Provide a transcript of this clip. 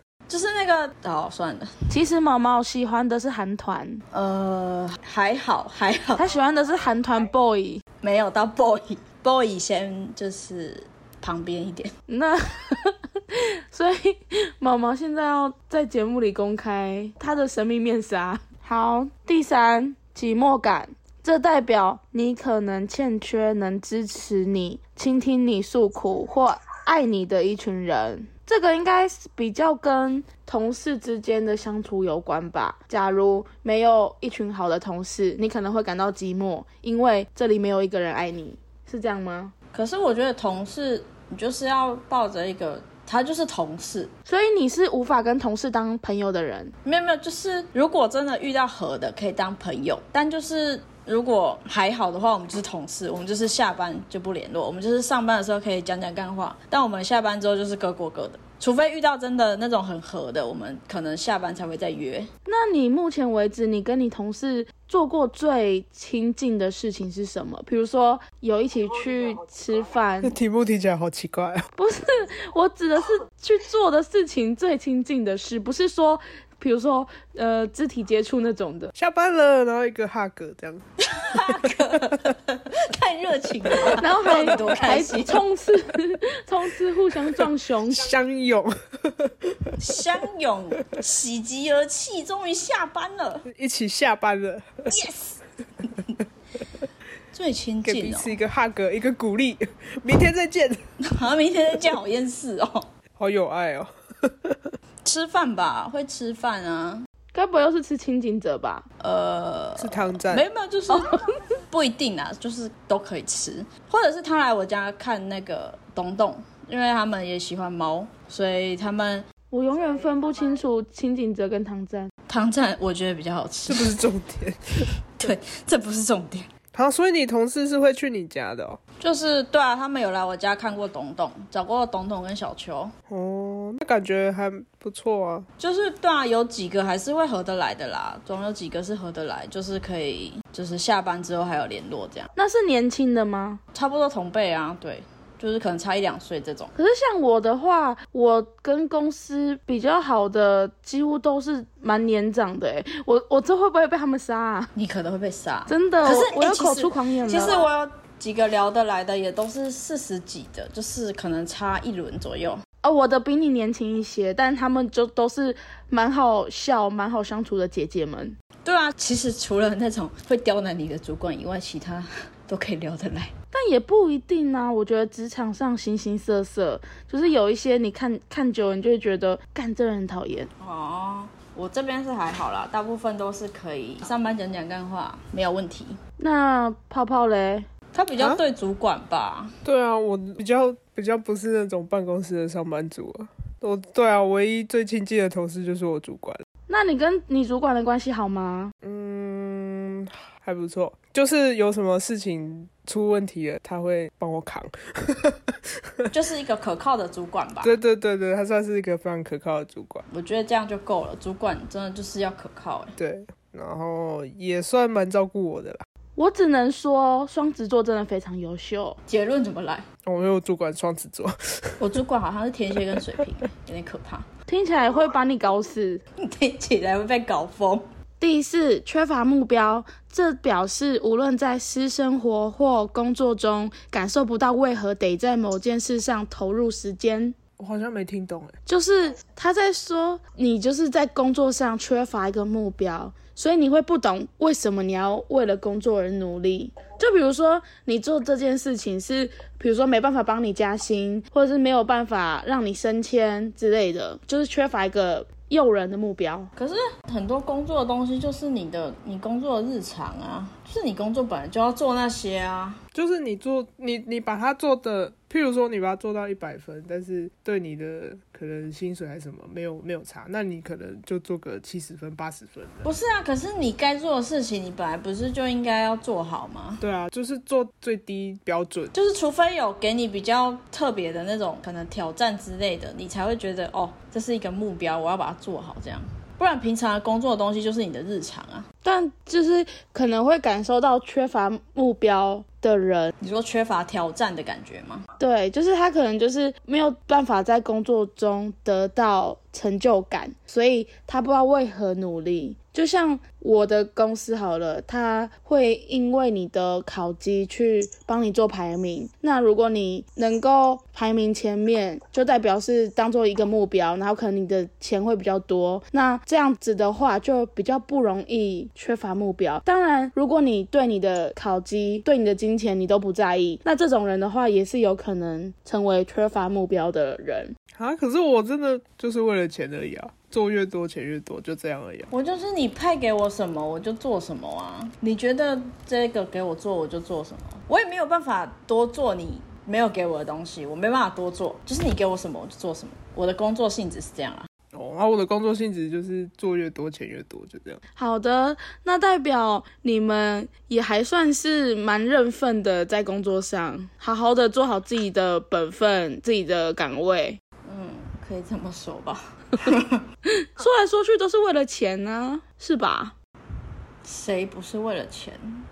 就是那个哦，算了，其实毛毛喜欢的是韩团，呃，还好还好，他喜欢的是韩团 boy。没有到 boy boy 先就是旁边一点。那所以毛毛现在要在节目里公开他的神秘面纱。好，第三，寂寞感，这代表你可能欠缺能支持你、倾听你诉苦或爱你的一群人。这个应该是比较跟同事之间的相处有关吧。假如没有一群好的同事，你可能会感到寂寞，因为这里没有一个人爱你，是这样吗？可是我觉得同事，你就是要抱着一个，他就是同事，所以你是无法跟同事当朋友的人，没有没有，就是如果真的遇到合的，可以当朋友，但就是。如果还好的话，我们就是同事，我们就是下班就不联络，我们就是上班的时候可以讲讲干话，但我们下班之后就是各过各的，除非遇到真的那种很合的，我们可能下班才会再约。那你目前为止，你跟你同事做过最亲近的事情是什么？比如说有一起去吃饭 这，题目听起来好奇怪哦。不是我指的是去做的事情最亲近的事，不是说比如说呃肢体接触那种 的，下班了，然后一个 hug 这样，太热情了吧，然后还到底多开还心冲刺冲刺互相撞 胸，相拥，相拥，喜极而泣，终于下班了一起下班了， ，yes，最亲给近彼哦，此一个 hug，一个鼓励，明天再见，好像明天再见，好厌世哦。好有爱哦。吃饭吧，会吃饭啊，该不会又是吃清景者吧？呃，是汤站没，有没有，就是 不一定啊，就是都可以吃，或者是他来我家看那个东东，因为他们也喜欢猫，所以他们我永远分不清楚清景泽跟唐战。汤站我觉得比较好吃这，不是重点。这不是重点。好，所以你同事是会去你家的哦。就是对啊，他们有来我家看过董董，找过董董跟小秋，哦，那感觉还不错啊。就是对啊，有几个还是会合得来的啦，总有几个是合得来，就是可以，就是下班之后还有联络这样，那是年轻的吗？差不多同辈啊，对，就是可能差一两岁这种。可是像我的话，我跟公司比较好的几乎都是蛮年长的、欸，我我这会不会被他们杀、啊？你可能会被杀。真的，可是我欸我有其口实出狂言了。其实我有几个聊得来的，也都是四十几的，就是可能差一轮左右。哦，我的比你年轻一些，但他们就都是蛮好笑、蛮好相处的姐姐们。对啊，其实除了那种会刁难你的主管以外，其他都可以聊得来。但也不一定啊，我觉得职场上形形色色，就是有一些你看看久了，你就会觉得干这人很讨厌。哦，我这边是还好啦，大部分都是可以上班讲讲干话，没有问题。那泡泡嘞，他比较啊对主管吧，对啊，我比较比较不是那种办公室的上班族啊。我对啊，唯一最亲近的同事就是我主管，那你跟你主管的关系好吗？嗯，还不错。就是有什么事情出问题了，他会帮我扛。就是一个可靠的主管吧。对对对对，他算是一个非常可靠的主管。我觉得这样就够了，主管真的就是要可靠、欸。对，然后也算蛮照顾我的啦。我只能说，双子座真的非常优秀。结论怎么来？我因为我主管双子座， 我主管好像是天蝎跟水瓶，有点可怕。听起来会把你搞死。 听起来会被搞疯。第四，缺乏目标，这表示无论在私生活或工作中，感受不到为何得在某件事上投入时间。我好像没听懂哎。就是他在说你就是在工作上缺乏一个目标，所以你会不懂为什么你要为了工作而努力。就比如说你做这件事情是，比如说没办法帮你加薪，或者是没有办法让你升迁之类的，就是缺乏一个诱人的目标。可是很多工作的东西就是你的，你工作的日常啊，就是你工作本来就要做那些啊。就是你做你你把它做的，譬如说你把它做到一百分，但是对你的可能薪水还是什么没有没有差，那你可能就做个七十分八十分的。不是啊，可是你该做的事情，你本来不是就应该要做好吗？对啊，就是做最低标准。就是除非有给你比较特别的那种可能挑战之类的，你才会觉得哦，这是一个目标，我要把它做好这样。不然平常的工作的东西就是你的日常啊。但就是可能会感受到缺乏目标的人，你说缺乏挑战的感觉吗？对，就是他可能就是没有办法在工作中得到成就感，所以他不知道为何努力。就像我的公司好了，他会因为你的考绩去帮你做排名。那如果你能够排名前面，就代表是当做一个目标，然后可能你的钱会比较多。那这样子的话，就比较不容易缺乏目标。当然，如果你对你的考绩、对你的金钱你都不在意，那这种人的话也是有可能成为缺乏目标的人。啊，可是我真的就是为了钱而已啊，做越多钱越多，就这样而已、啊。我就是你派给我什么我就做什么啊！你觉得这个给我做我就做什么，我也没有办法多做你没有给我的东西，我没办法多做，就是你给我什么我就做什么。我的工作性质是这样啊，哦，然后我的工作性质就是做越多钱越多，就这样。好的，那代表你们也还算是蛮认份的，在工作上好好的做好自己的本分、自己的岗位。嗯，可以这么说吧。说来说去都是为了钱呢、是吧？谁不是为了钱？